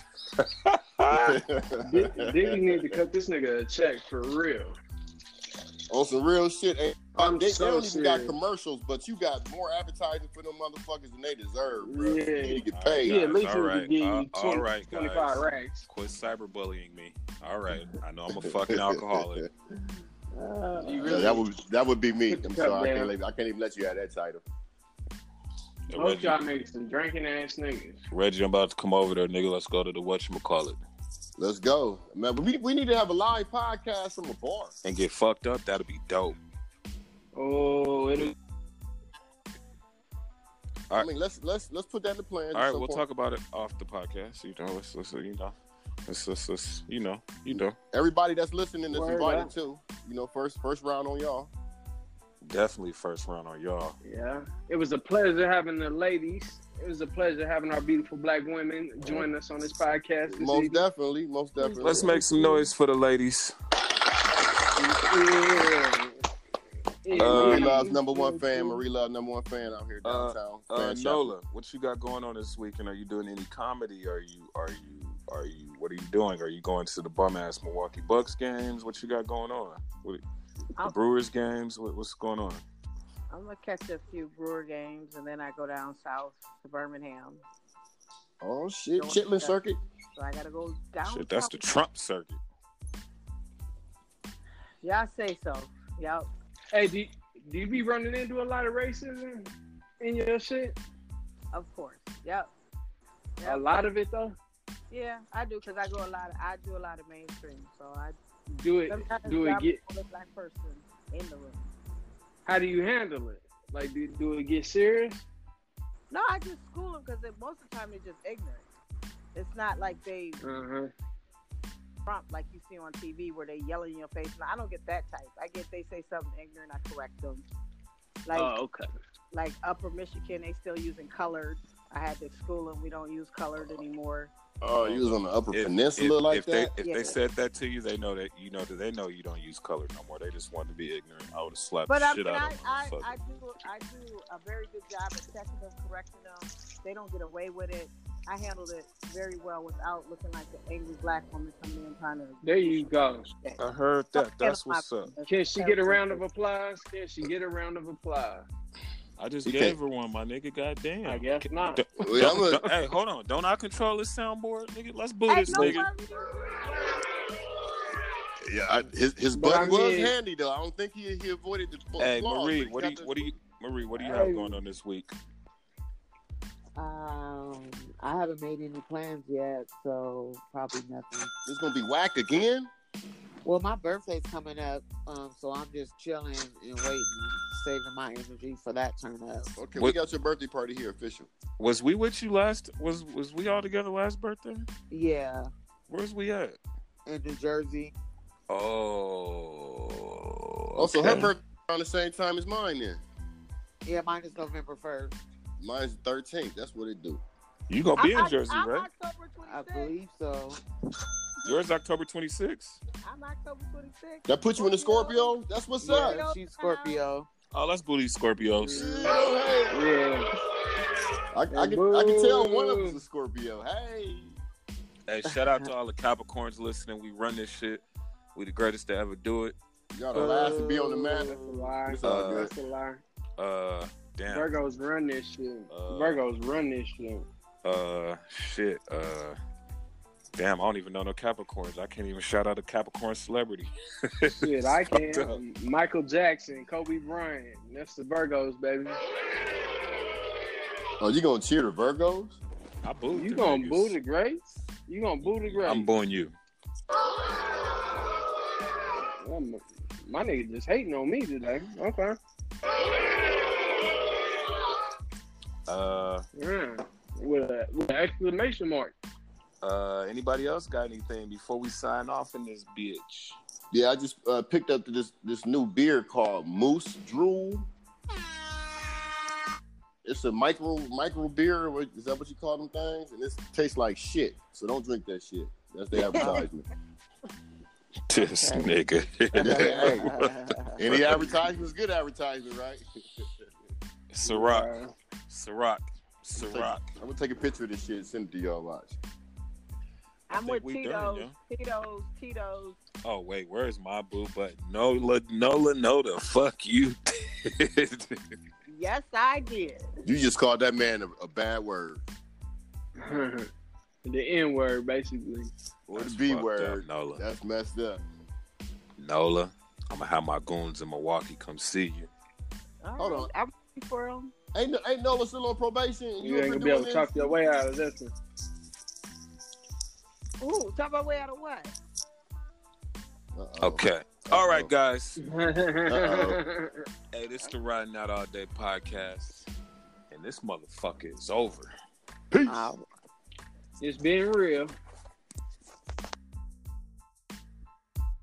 Did you on need to cut this nigga a check for real? some real shit. ain't- I'm they, they so don't even got serious. commercials, but you got more advertising for them motherfuckers than they deserve, bro. Yeah. You need to get All paid. right, Yeah, at least all we right, could give you uh, 20, all right, 25 guys. racks. Quit cyberbullying me. All right. I know I'm a fucking alcoholic. Uh, Yeah, that would that would be me. Put the I'm cup sorry, I down. can't, let, I can't even let you have that title. Most Reggie, y'all niggas some drinking ass niggas. Reggie, I'm about to come over there, nigga. Let's go to the whatchamacallit Let's go, man. But we, we need to have a live podcast from a bar. and get fucked up. That'll be dope. Oh, it'll All I right. mean, let's let's let's put that in the plan. All right, we'll talk about it off the podcast. You know, let's, let's you know, let's, let's, let's you know, you know, Everybody that's listening that's Word invited up. too. You know, first first round on y'all. definitely first round on y'all. Yeah, it was a pleasure having the ladies. It was a pleasure having our beautiful black women join us on this podcast. This Most evening. definitely, most definitely. Let's make some noise for the ladies. Yeah. Yeah, Uh, Marie yeah. Love's number one fan. Marie Love number one fan out here Uh, downtown. Uh, Fan shopping. Nola, what you got going on this week? And are you doing any comedy? Are you are you are you what are you doing? Are you going to the bum ass Milwaukee Bucks games? What you got going on? What, the I'm- Brewers games? What, what's going on? I'm gonna catch a few Brewer games and then I go down south to Birmingham. Oh shit, Don't Chitlin do that. Circuit. So I gotta go down. Shit, that's south. the Trump circuit. Y'all say so. Y'all. Hey, do, do you be running into a lot of racism in your shit? Of course. Yep. A lot of it though. Yeah, I do because I go a lot. Of, I do a lot of mainstream, so I Do it. sometimes Do it I'm get? the only black person in the room. How do you handle it? Like, do, do it get serious? No, I just school them because most of the time they're just ignorant. It's not like they Uh huh. prompt like you see on TV where they yelling in your face. And I don't get that type. I get they say something ignorant, I correct them. Like Oh, okay. like Upper Michigan, they still using colored. I had to school them. We don't use colored anymore. Oh, you was on the Upper If- Peninsula if, like if that. They, if Yeah. they said that to you, they know that you know that they know you don't use color no more. They just want to be ignorant. I would have slapped But the I shit mean, out I, of them. I, Fuck I it. do I do a very good job of catching them, correcting them. They don't get away with it. I handled it very well without looking like an angry black woman coming in trying to. There you go. I heard that. That's what's up. Can she get a round of applause? Can she get a round of applause? I just You gave can't- her one, my nigga. Goddamn. I guess not. Don't- Wait, I'm don't- a- don't- hey, hold on. Don't I control this soundboard, nigga? Let's boo Hey, this no nigga. worries. yeah, I, his his But button I was mean- handy though. I don't think he he avoided the. the Hey, flaws, Marie, but he what do got you the- what do you Marie, what do you Hey. have going on this week? Um, I haven't made any plans yet, so probably nothing. It's gonna be whack again. Well, my birthday's coming up, um, so I'm just chilling and waiting, saving my energy for that turn up. Okay, we What- got your birthday party here official. Was we with you last was was we all together last birthday? Yeah, Where's we at? in New Jersey. Oh Also, okay. her birthday around the same time as mine. Then Yeah, mine is November first, mine's the 13th. That's what it do. You gonna be I'm- in Jersey, I'm right? October I 26th. believe so. Yours October twenty sixth. I'm October 26th. That put you in the Scorpio. That's what's up. Yeah, she's Scorpio. Oh, let's boo these Scorpios. Yeah, hey. Yeah. I, I, can, I can tell one of us is Scorpio. Hey, Hey, shout out to all the Capricorns listening. We run this shit. We the greatest to ever do it. y'all the Uh, last to be on the map. That's a lie. It's all good. That's a lie. Uh damn. Virgos run this shit. Uh, Virgos run this shit. Uh shit. Uh damn, I don't even know no Capricorns. I can't even shout out a Capricorn celebrity. Shit, I Fucked up. can. Michael Jackson, Kobe Bryant. That's the Virgos, baby. Oh, you gonna cheer the Virgos? I booed You them gonna niggas. boo the greats? You gonna boo the greats? I'm booing you. I'm- my nigga just hating on me today. Okay. Uh Yeah. With, a, with an exclamation mark. uh anybody else got anything before we sign off in this bitch? Yeah, I just uh, picked up this this new beer called Moose Drool. It's a micro micro beer. what- Is that what you call them things? And it tastes like shit. So don't drink that shit. That's the advertisement. This nigga. Hey, Any advertisement is good advertisement, right? Ciroc. Ciroc. Ciroc. I'm gonna take a picture of this shit and send it to y'all. Watch. I I'm think with we Tito's, done, Tito's, Tito's. Oh wait, where's my boo button? Nola Nola no the fuck you did. Yes, I did. You just called that man a, a bad word. Uh, the N word, basically. Or the That's B fucked word. up, Nola. That's messed up. Nola. I'm gonna have my goons in Milwaukee come see you. Hold on. I'm ready for him. Ain't no- ain't Nola still on probation? and You up ain't here gonna be able to doing talk this? your way out of this. one. Ooh, talk about way out of what? Uh-oh. Okay. All right, Uh-oh. guys. Uh-oh. Hey, this the Riding Out All Day podcast, and this motherfucker is over. Peace. Wow. it's being real.